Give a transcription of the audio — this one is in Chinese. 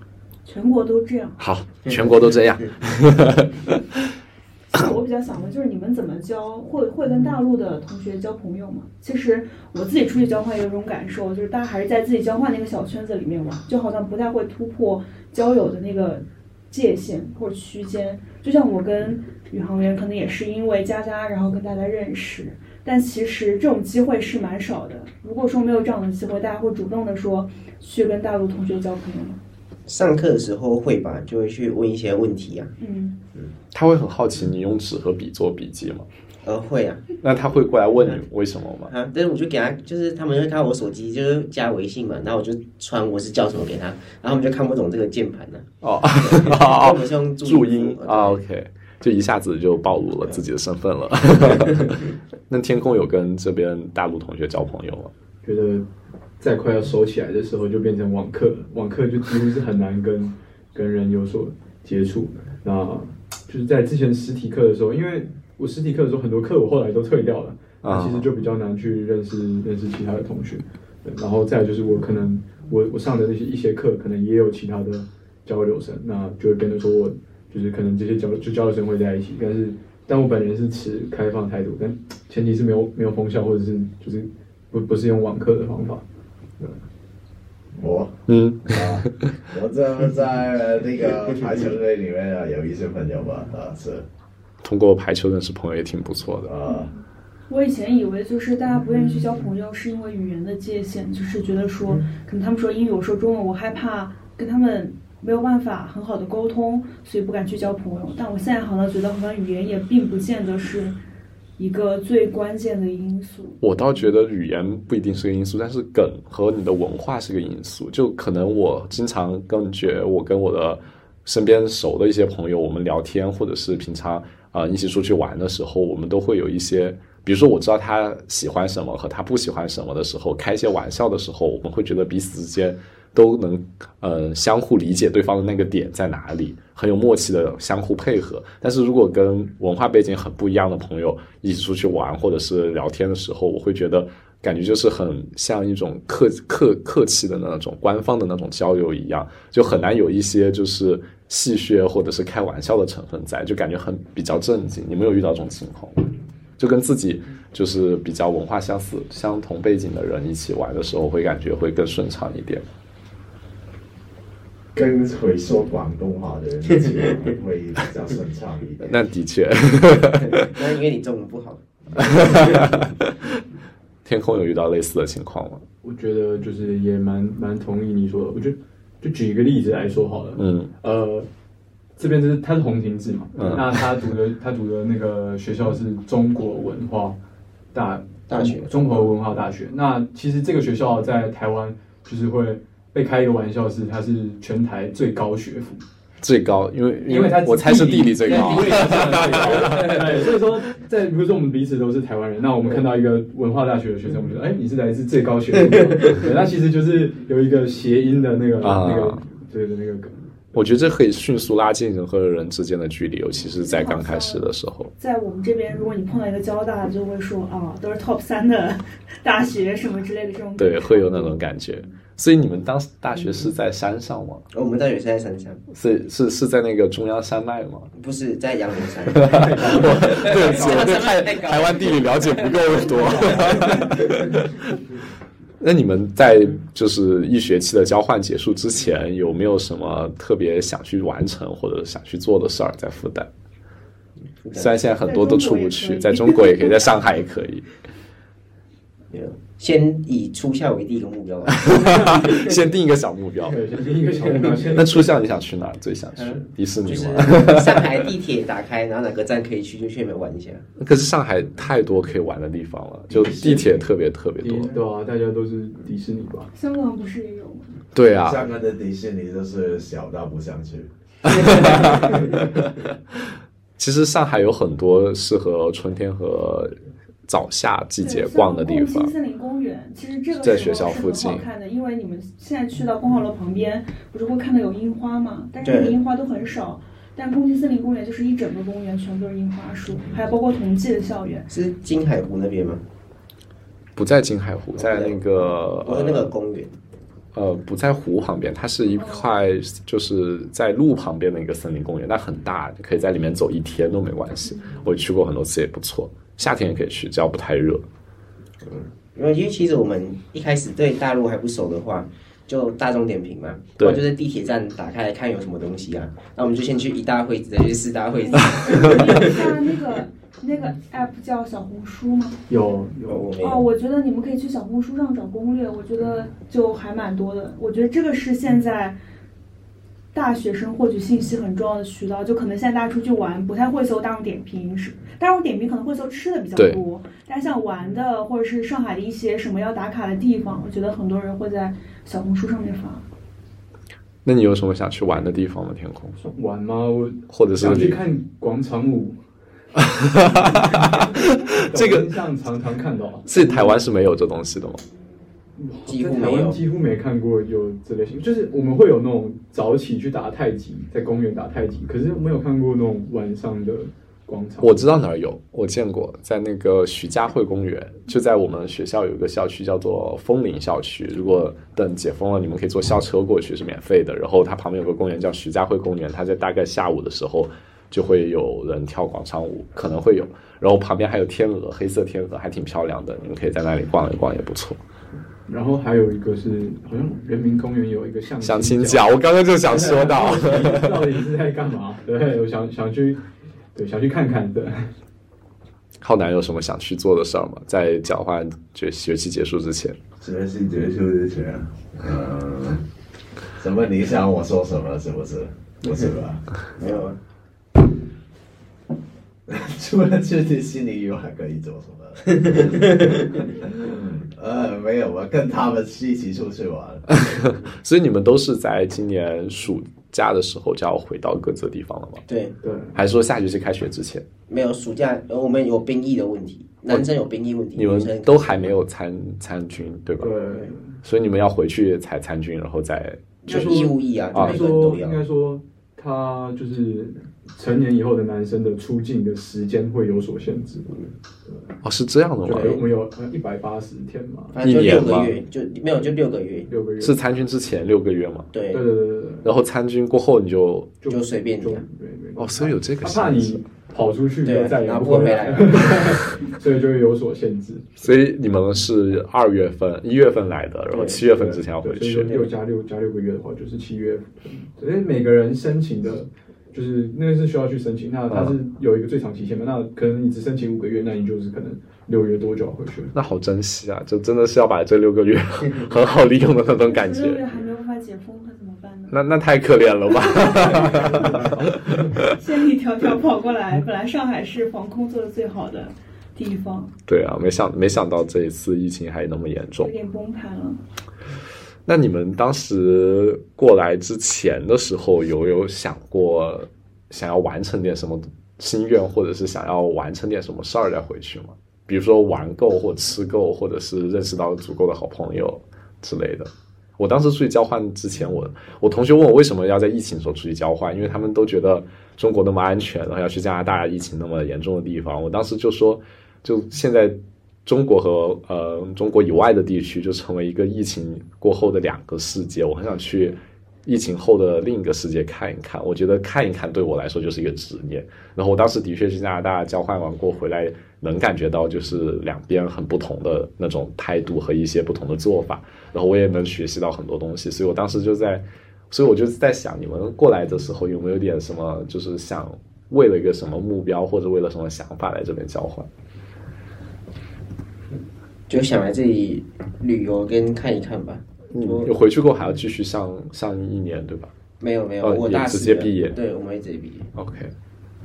全国都这样。好，全国都这样。其实 我比较想问，就是你们怎么交，会会跟大陆的同学交朋友吗？其实我自己出去交换也有一种感受，就是大家还是在自己交换那个小圈子里面玩，就好像不太会突破交友的那个界限或者区间。就像我跟宇航员，可能也是因为佳佳，然后跟大家认识，但其实这种机会是蛮少的。如果说没有这样的机会，大家会主动的说去跟大陆同学交朋友吗？上课的时候会吧，就会去问一些问题啊，嗯，他会很好奇你用纸和笔做笔记吗？呃，会啊，那他会过来问你为什么吗？啊，但是我就给他，就是他们会看我手机，就是加微信嘛，然后我就传我是叫什么给他，然后他们就看不懂这个键盘 了、哦，啊，我们是用 注音音啊，，OK，就一下子就暴露了自己的身份 了。那天空有跟这边大陆同学交朋友吗？觉得在快要收起来的时候，就变成网课了，网课就几乎是很难跟跟人有所接触。那就是在之前实体课的时候，因为我实体课的时候很多课我后来都退掉了，啊那其实就比较难去认识认识其他的同学。对然后再来就是我可能我我上的那些一些课，可能也有其他的交流生，那就会变得说我就是可能这些交就交流生会在一起，但是但我本人是持开放态度，但前提是没有没有封校或者是就是不不是用网课的方法。我嗯，啊，我就在呃那个排球队里面啊，有一些朋友吧，啊是通过排球认识朋友也挺不错的。啊，我以前以为就是大家不愿意去交朋友，是因为语言的界限，就是觉得说，可能他们说英语，我说中文，我害怕跟他们没有办法很好的沟通，所以不敢去交朋友。但我现在好像觉得，好像语言也并不见得是一个最关键的因素。我倒觉得语言不一定是个因素，但是梗和你的文化是个因素。就可能我经常感觉我跟我的身边熟的一些朋友，我们聊天或者是平常啊、呃一起出去玩的时候，我们都会有一些，比如说我知道他喜欢什么和他不喜欢什么的时候，开一些玩笑的时候，我们会觉得彼此之间都能呃相互理解对方的那个点在哪里，很有默契的相互配合。但是如果跟文化背景很不一样的朋友一起出去玩或者是聊天的时候，我会觉得感觉就是很像一种客客客气的那种官方的那种交流一样，就很难有一些就是戏谑或者是开玩笑的成分在，就感觉很比较正经。你们有遇到这种情况吗？就跟自己就是比较文化相似、相同背景的人一起玩的时候，会感觉会更顺畅一点。跟会说广东话的人一起玩会比较顺畅一点。那的确，那因为你中文不好，天空有遇到类似的情况吗？我觉得就是也蛮蛮同意你说的。我就就举一个例子来说好了，嗯呃，这边就是他是红亭制嘛，嗯那他读的他读的那个学校是中国文化大大学中国文化大学。那其实这个学校在台湾就是会被开一个玩笑，是它是全台最高学府。最高，因为因为它我猜是地理最高对地理上最高。 对，所以说，在比如说我们彼此都是台湾人，那我们看到一个文化大学的学生，我们嗯就说，哎，你是来自最高学府， 对，那其实就是有一个谐音的那个啊那个对的那个梗。我觉得这可以迅速拉近人和人之间的距离，尤其是在刚开始的时候。在我们这边，如果你碰到一个交大，就会说啊，都是 top 三的 大学什么之类的这种。对，会有那种感觉。所以你们当时大学是在山上吗？哦我们大学是在山上，是是是在那个中央山脉 吗？ 不是在阳明山，对不起，我对台台湾地理了解不够多。 那你们在就是一学期的交换结束之前，有没有什么特别想去完成或者想去做的事儿在复旦？虽然现在很多都出不去，在在中中国国也也可可以，以在上海也可 以，对先以出校为第一个目标吧。啊先定一个小目标。对，先第一个小目标，先 那出校你想去哪儿？最想去迪士尼就是吗？上海地铁打开，然后哪个站可以去就去那边玩一下。可是上海太多可以玩的地方了，就地铁特别特别迪多。对啊，大家都是迪士尼吧？香港不是也有吗？对啊，香港的迪士尼就是小到不想去，其实上海有很多适合春天和早夏季对节像逛的地共方青。森林公园，其实这个在时学候校是附很好近看的，因为你们现在去到光华楼旁边，不是会看到有樱花嘛？但是那个对樱花都很少。但共青森林公园就是一整个公园全都是樱花树，还有包括同济的校 园。是金海湖那边吗？不在金海湖，在那个我呃是那个公园，呃不在湖旁边，它是一块就是在路旁边的一个森林公园，但很大，你可以在里面走一天都没关系。我去过很多次，也不错，夏天也可以去，只要不太热。因为因为其实我们一开始对大陆还不熟的话，就大众点评嘛，对或者就是地铁站打开来看有什么东西啊，那我们就先去一大会子，再去四大会子。 像那个那个 app 叫小红书吗？有我有我没哦，有，我觉得你们可以去小红书上找攻略，我觉得就还蛮多的。我觉得这个是现在大学生获取信息很重要的渠道，就可能现在大家出去玩不太会搜大众点评，是大众点评可能会搜吃的比较对多，但像玩的或者是上海的一些什么要打卡的地方，我觉得很多人会在小红书上面发。那你有什么想去玩的地方吗？天空，玩吗？我或者是想去你看广场 舞。这个上常常看到，啊自己台湾是没有这东西的吗？几乎在台没有湾几乎没看过有这类型，就是我们会有那种早起去打太极，在公园打太极，可是没有看过那种晚上的广场。我知道哪儿有，我见过，在那个徐家汇公园，就在我们学校有一个校区叫做枫林校区。如果等解封了，你们可以坐校车过去，是免费的。然后它旁边有个公园叫徐家汇公园，它在大概下午的时候就会有人跳广场舞，可能会有。然后旁边还有天鹅，黑色天鹅还挺漂亮的，你们可以在那里逛一逛，也不错。然后还有一个是，好像人民公园有一个相相亲亲角，我刚刚就想 说到。到底是在干嘛？ 对，我想想去，对，想去看看的。 浩南有什么想去做的事儿吗？在交换学学期结束之前，学习结束之前，嗯，什么你想我说什么是不是？不是 吧？没有啊，除了自己心里有还可以做什么？ 呃，没有，我跟他们一起出去玩。所以你们都是在今年暑假的时候就要回到各自的地方了吗？对，对，还是说下学期开学之前，没有暑假，呃我们有兵役的问题，男生有兵役问题，哦你女生们都还没有参参军，对吧？对，所以你们要回去才参军，然后再就义务役啊，就哦应该每个人都说，要应。该说，他就是成年以后的男生的出境的时间会有所限制。哦，是这样的就吗可？能我们有呃一百八十天嘛，反正就一年六个吗月，就没有就六个月，六个月。是参军之前六个月吗？对对，对对对对。然后参军过后你就就就随便你就啊没没哦，所以有这个他限怕制你跑出去对啊就再也拿不回回来来， 所以就会有所限 制。所以你们是二月份、一月份来的，然后七月份之前要回对所以去。六加六加六个月的话，就是七月份。所以每个人申请的，就是那个是需要去申请，那啊它是有一个最长期限嘛？那可能你只申请五个月，那你就是可能六月多就要回去了。那好珍惜啊，就真的是要把这六个月 很好利用的那种感六 月觉。还没有办法解封，可怎么办呢？那那太可怜了吧？ 千里迢迢跑过来，本来上海是防控做的最好的地方，对啊，没想没想到这一次疫情还那么严重有。点崩盘了。那你们当时过来之前的时候，有有想过想要完成点什么心愿，或者是想要完成点什么事儿再回去吗？比如说玩够，或吃够，或者是认识到足够的好朋友之类的。我当时出去交换之前，我我同学问我为什么要在疫情的时候出去交换，因为他们都觉得中国那么安全，然后要去加拿大疫情那么严重的地方。我当时就说，就现在中国和呃中国以外的地区就成为一个疫情过后的两个世界。我很想去疫情后的另一个世界看一看，我觉得看一看对我来说就是一个执念。然后我当时的确去加拿大交换完过回来，能感觉到就是两边很不同的那种态度和一些不同的做法，然后我也能学习到很多东西。所以我当时就在， 所以我就在想，你们过来的时候有没有点什么，就是想为了一个什么目标或者为了什么想法来这边交换？就想来这里旅游跟看一看吧。你回去过还要继续上上一年对吧没有没有，哦我也大直四接了毕业对，我们会直接毕业。 ？OK，